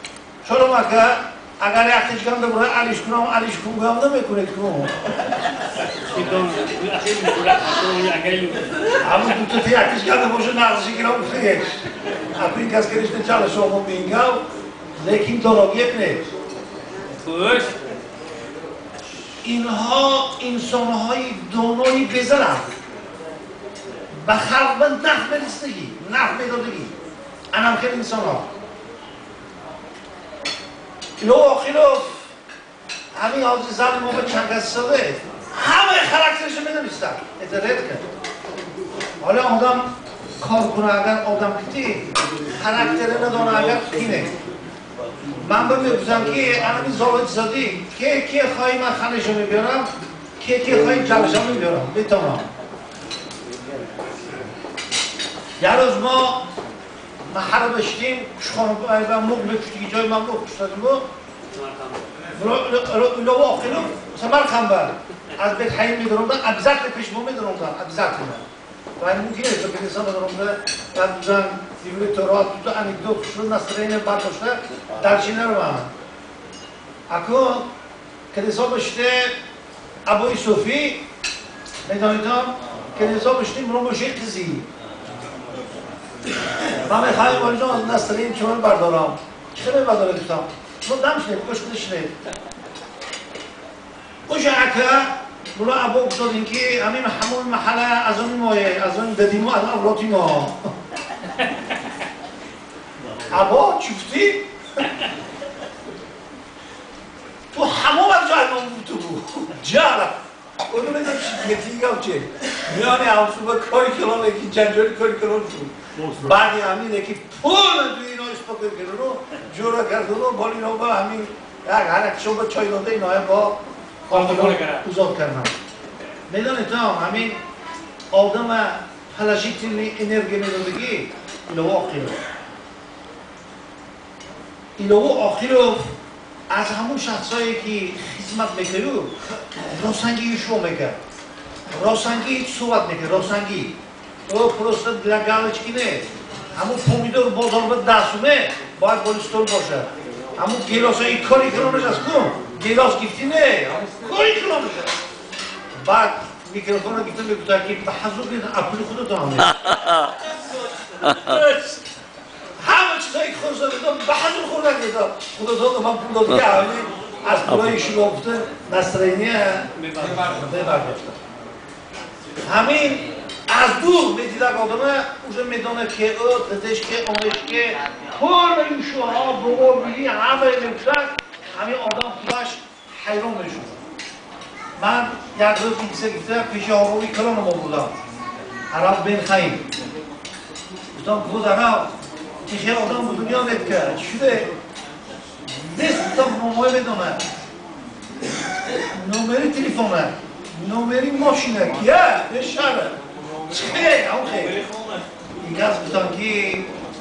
مکه اگر یختش کنده برای علیش کنم علیش کنم هم نمی‌کنه کنم همون دو تا یختش کنده باشه نقضی گیرم بخیش اپین کس کرشته چاله شما لیکن دراگیت نیست خوش اینها انسان های دانایی بزرگ و خلق به نفع رسیدگی نفع دادگی انم خیلی انسان ها لو آخیلو همین ما به چند کس ساده همه خرکترش می‌دونستن اترید کرد حالا آدم کار کنه اگر آدم کتی خرکتر ندانه اگر کینه. من به میگوزم که الان این زاوید زادی که که خواهی من خانشو میبیارم؟ که که خواهی جلشو میبیارم؟ بتانم یه روز ما محر بشتیم کشخان و مغ بکشتی جای مغ کشتادیم و لو آخیلو سمرقند بر. از بیت حیم میدروندن ابزت پیشمو میدروندن ابزت من و این ممکنه تو که نسان میدرونده و بزن دیوری تورات تو انکدوت شو نصرین برداشته درچی نروان اکو کلیسا بشته ابوی صوفی میدانیدم کلیسا بشته مرو مشیق تزی من می‌خوایم ولی از نصرین چون بردارم. چه برداره دوستم رو دم شنید گوش کده شنید گوش اکا بلا ابو اقصادین که همین همون محله از اون مایه از اون بدیمو از اولاتی ما. ابا چفتی تو همه بر جای ما بود تو بود. جارا اونو بگم چی دیگه چه میانی همسو با کاری کلان یکی جنجاری کاری کلان شد بعدی همین یکی پول دوی اینا اسپاکر کردن رو جورا کردن رو بالی رو با همین یک هر اکشو با چای داده اینا با اوزاد کردن. میدانی تو همین آدم پلاشیتی انرژی میدادگی ایلو آخیرو ایلو آخیرو از همون شخصایی که خدمت میکردو راستنگی شو می‌کرد راستنگی هیچ صحبت می‌کرد راستنگی او پروسته لگالش کی نه همون پومیدور بازار به دستونه باید بولیستور باشه. همون گیلاس های کاری کنونش از کن. گیلاس گیفتی نه کاری کنونش بعد میکروفون رو گیفته میگوتا که به حضور اپلی خودتو همه. خود زده به حضور خود نگیده خدا داد من پول داد که همه از پولای شما گفته نصرینی ببرداشته همین از دور می‌دیدن آدمه اوزه میدانه که او ددش که کل این شوها بگو بیلی همه نمیشن همین آدم خودش حیران میشون من یک روز کسی گفته پیش آقایی کلان ما بودم عرب بین خیم گفتم خود چه آدم به دنیا مید کرد شده نیست تا مامای بدونه نومری تلفونه نومری ماشینه کیه به شهره چه اون خیر این کس بودن که